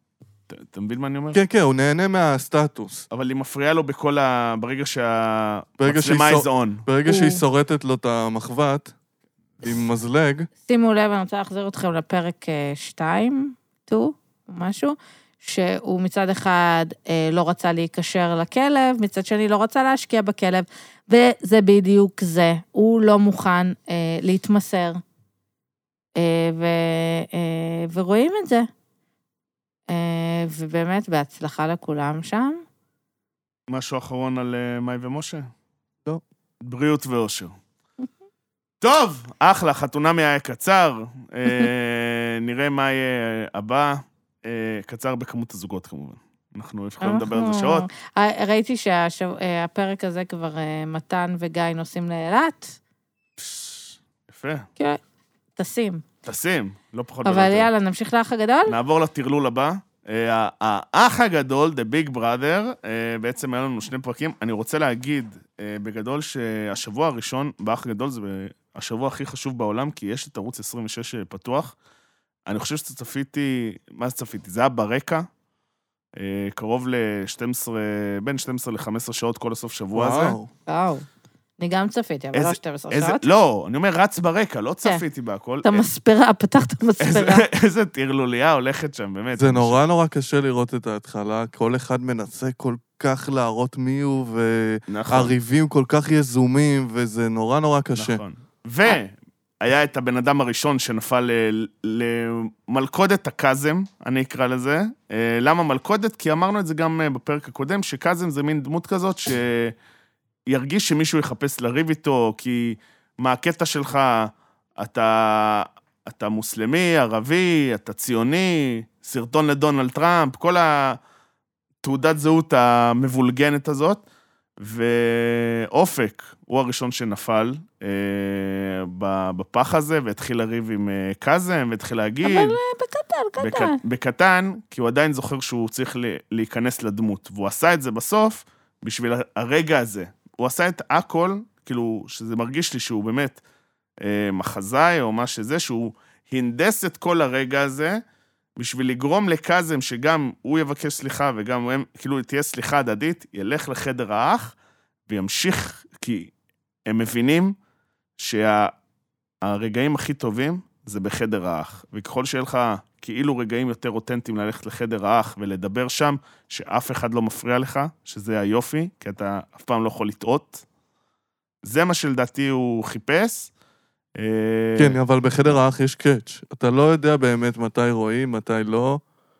ת- אתה מבין מה אני אומר? כן, כן, הוא נהנה מהסטטוס. אבל היא מפריעה לו בכל ה... ברגע שהמצלמה ברגע שהיא is סו- on. ברגע הוא- שהיא שורטת לו את המחבת עם מזלג, שימו לב, אני רוצה להחזיר אתכם לפרק 2, 2, משהו, שהוא מצד אחד אה, לא רצה להיקשר לכלב, מצד שני לא רצה להשקיע בכלב, וזה בדיוק זה. הוא לא מוכן אה, להתמסר. אה, ו, אה, ורואים את זה. אה, ובאמת, בהצלחה לכולם שם. משהו אחרון על אה, מאי ומשה? לא. בריאות ואושר. טוב, אחלה, חתונמי היה קצר. אה, נראה מה יהיה הבא. אה, קצר בכמות הזוגות, כמובן. אנחנו יכולים לדבר על זה אנחנו- שעות. אה, ראיתי שהפרק הזה כבר אה, מתן וגיא נוסעים לאילת. פש, יפה. כן, טסים. טסים, לא פחות ולא אבל יותר. יאללה, נמשיך לאח הגדול? נעבור לטרלול הבא. אה, ה- האח הגדול, The Big Brother, אה, בעצם היה לנו שני פרקים. אני רוצה להגיד אה, בגדול שהשבוע הראשון באח הגדול זה ב- השבוע הכי חשוב בעולם, כי יש את ערוץ 26 פתוח. אני חושב שצפיתי, מה זה צפיתי? זה היה ברקע, אה, קרוב ל-12, בין 12 ל-15 שעות כל הסוף שבוע הזה. וואו. וואו. אני גם צפיתי, אבל איזה- לא 12 איזה- שעות. לא, אני אומר, רץ ברקע, לא צפיתי בהכל. את המספרה, פתחת את איזה- המספרה. איזה טרלוליה הולכת שם, באמת. זה נורא נורא קשה לראות את ההתחלה, כל אחד מנסה כל כך להראות מי הוא, נכון. והריבים כל כך יזומים, וזה נורא נורא קשה. נכון. והיה את הבן אדם הראשון שנפל אה, ל- למלכודת הקאזם, אני אקרא לזה. אה, למה מלכודת? כי אמרנו את זה גם אה, בפרק הקודם, שקאזם זה מין דמות כזאת שירגיש שמישהו יחפש לריב איתו, כי מה הקטע שלך, אתה, אתה מוסלמי, ערבי, אתה ציוני, סרטון לדונלד טראמפ, כל התעודת זהות המבולגנת הזאת. ואופק הוא הראשון שנפל אה, ב- בפח הזה, והתחיל לריב עם אה, קאזם, והתחיל להגיד... אבל אה, בקטן, בק- קטן. בקטן, כי הוא עדיין זוכר שהוא צריך ל- להיכנס לדמות. והוא עשה את זה בסוף בשביל הרגע הזה. הוא עשה את הכל, כאילו, שזה מרגיש לי שהוא באמת אה, מחזאי או מה שזה, שהוא הנדס את כל הרגע הזה בשביל לגרום לקאזם שגם הוא יבקש סליחה וגם הם, כאילו, תהיה סליחה הדדית, ילך לחדר האח וימשיך, כי הם מבינים שהרגעים הכי טובים זה בחדר האח. וככל שיהיה לך כאילו רגעים יותר אותנטיים ללכת לחדר האח ולדבר שם, שאף אחד לא מפריע לך, שזה היופי, כי אתה אף פעם לא יכול לטעות. זה מה שלדעתי הוא חיפש. אה, כן, אבל בחדר האח יש קאץ'. אתה לא יודע באמת מתי רואים, מתי לא.